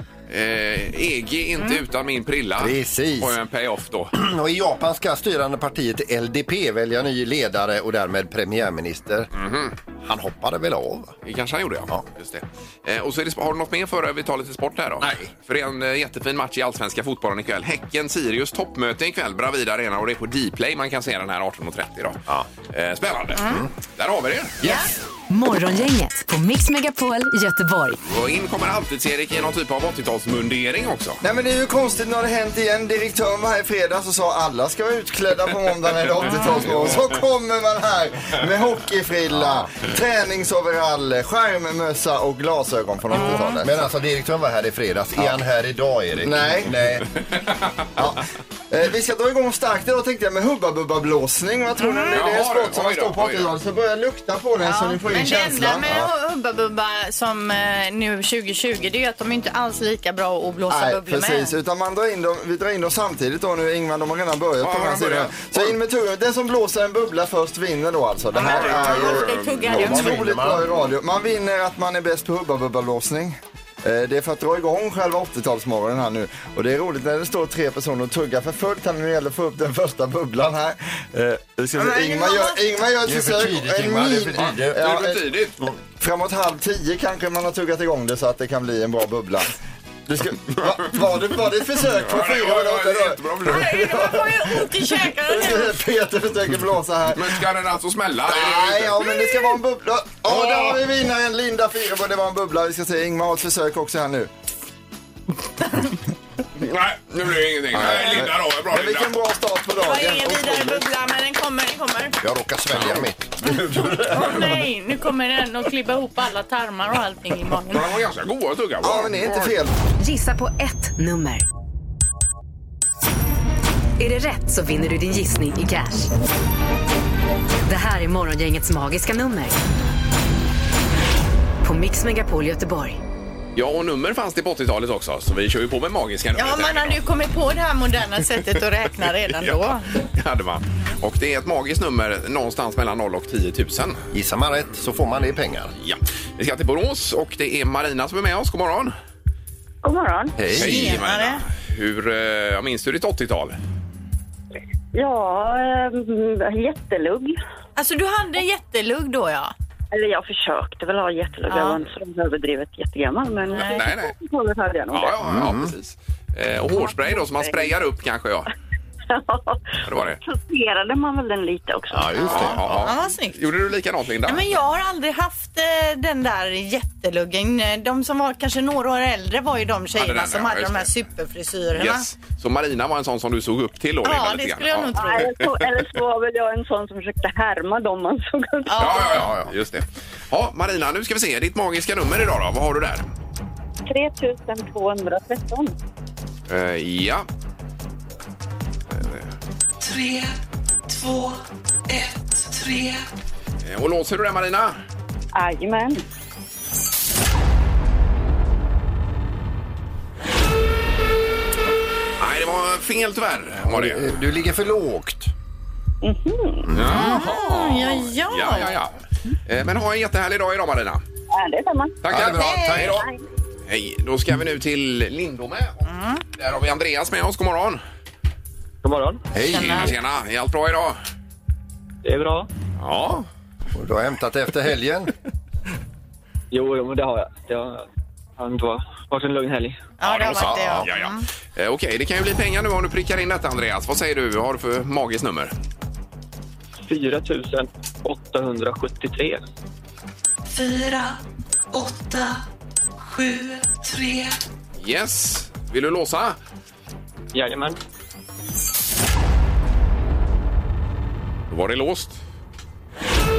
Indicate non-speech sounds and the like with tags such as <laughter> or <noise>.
Eh, EG inte Mm. utan min prilla. Precis. Får jag en payoff då. <clears throat> Och I Japan ska styrande partiet LDP välja ny ledare och därmed premiärminister. Han hoppade väl av? Det kanske han gjorde, ja. Ja. Just det. Eh, och så är det, har du något mer för vi tar lite sport här då? Nej. För det är en eh, jättefin match i allsvenska fotbollen ikväll. Häcken-Sirius toppmöte ikväll, Bravida Arena och det är på D-play man kan se den här 18.30 då. Ja. Eh, spännande. Mm. Där har vi det. Yes! Morgongänget på Mix Megapol Göteborg. Och in kommer alltid erik i någon typ av 80-talsmundering också. Nej men det är ju konstigt, nu har det hänt igen. Direktören var här i fredags och sa alla ska vara utklädda på måndagen eller <laughs> 80-talsmorgon. Så kommer man här med hockeyfrilla, träningsoverall, skärmmössa och glasögon från 80-talet. Men alltså direktören var här i fredags. Är han här idag Erik? Nej. Nej. <laughs> Ja. Eh, vi ska dra igång starkt idag tänkte jag med Hubba Bubba blåsning. Vad tror ni? Mm. Det är Jaha, en sport som oj man då, står på oj då. 80-talet. Så börja lukta på den så ni Alltså, får in men det enda känslan. med Hubba Bubba som eh, nu 2020 det är ju att de är inte alls lika bra att blåsa Nej, bubblor precis. med. Utan man drar in dem, vi drar in dem samtidigt då nu. Ingvar, de har redan börjat Ja, på den här de börjar. sidan. Så in med turen. Den som blåser en bubbla först vinner då alltså. Det här Ja, är jag ju ska tugga den. Vad vinner otroligt man? bra i radio. Man vinner att man är bäst på Hubba Bubba blåsning. Eh, Det är för att dra igång själva 80-talsmorgonen här nu. Och det är roligt när det står tre personer och tuggar för fullt här när det gäller att få upp den första bubblan här. Eh, vi ska Men se. Ingmar gör, Ingmar gör ett Det är för försök. tidigt, En Ingmar, det är för min- tidigt. Ja, det är ett- för tidigt. Framåt halv tio kanske man har tuggat igång det så att det kan bli en bra bubbla. Du ska, va, var, det, var det ett försök på Ja, det fyra var- det var minuter? då? jättebra försök. Man får ju ont i käkarna nu. Peter försöker blåsa här. Men ska den alltså smälla? Nej, ja, men det ska vara en bubbla. Ja, där har vi vinnaren Linda Fyrebo. Det var en bubbla. Vi ska se, Ingmar har ett försök också här nu. Nej, nu blir det ingenting. Nej, Linda då. Bra Men vilken Linda. bra start på Det dagen. var ingen vidare bubbla men den kommer, den kommer. Jag råkar svälja mitt. Åh nej, nu kommer den att klibba ihop alla tarmar och allting i magen. De var ganska goda att tugga på. Ja, men det är inte fel. Gissa på ett nummer. Är det rätt så vinner du din gissning i cash. Det här är Morgongängets magiska nummer. På Mix Megapol Göteborg. Ja, och nummer fanns det på 80-talet också, så vi kör ju på med magiska nummer. Ja, man hade ju kommit på det här moderna sättet att <laughs> räkna redan då. Det hade man. Och det är ett magiskt nummer någonstans mellan 0 och 10 000. Gissar man rätt så får man det i pengar. Ja. Vi ska till Borås och det är Marina som är med oss. God morgon! God morgon. Hej! Hej Tjenare. Marina! Hur, eh, jag minns du ditt 80-tal? Ja, eh, jättelugg. Alltså du hade en jättelugg då ja. Eller jag försökte väl ha jättelugg. Ja. Jag var inte så överdrivet jättegammal. Men eh, Nej, nej. Talet hade jag nog Ja, ja, ja precis. Eh, Och hårspray då, som man sprayar upp kanske, ja. Det var det. Sorterade man väl den lite också? Ja, just det. Ja, vad snyggt. Gjorde du likadant, Linda? Nej, men jag har aldrig haft eh, den där jätteluggen. Eh, De som var kanske några år äldre var ju de tjejerna Hade den, som ja, hade just de här det. superfrisyrerna. Yes. Så Marina var en sån som du såg upp till då? Linda, Ja, lite det grann. skulle jag Ja. nog tro. Nej, jag tror- eller så var väl jag en sån som försökte härma dem man såg upp till. Ja, ja, ja, ja, just det. Ja, Marina, nu ska vi se. Ditt magiska nummer idag då, vad har du där? 3213. Eh, ja. Tre, två, ett, tre. Eh, Och låser du det Marina? Jajamän. Nej, det var fel tyvärr. Var det. Du ligger för lågt. Mhm. Ja, ja, ja. Ja, ja, ja. Eh, Men ha en jättehärlig dag idag Marina. Ja, det är samma. Tack, Ja, det är bra. Tack. Tack. Hej då. Hej, då ska vi nu till Lindome. Mm. Och Där har vi Andreas med oss. God morgon. God morgon. Hej! Tjena. Tjena. Är allt bra idag? Det är bra. Ja. Och Du har hämtat efter helgen. Jo, jo men det har jag. Det har, har inte varit, varit en lugn helg. Ja, det har då så. varit det ja. ja. Mm. ja, ja. Eh, Okej, det kan ju bli pengar nu om du prickar in detta Andreas. Vad säger du? Vad har du för magiskt nummer? 4 873. Fyra, åtta, sju, tre. Yes. Vill du låsa? Jajamän. Då var det låst.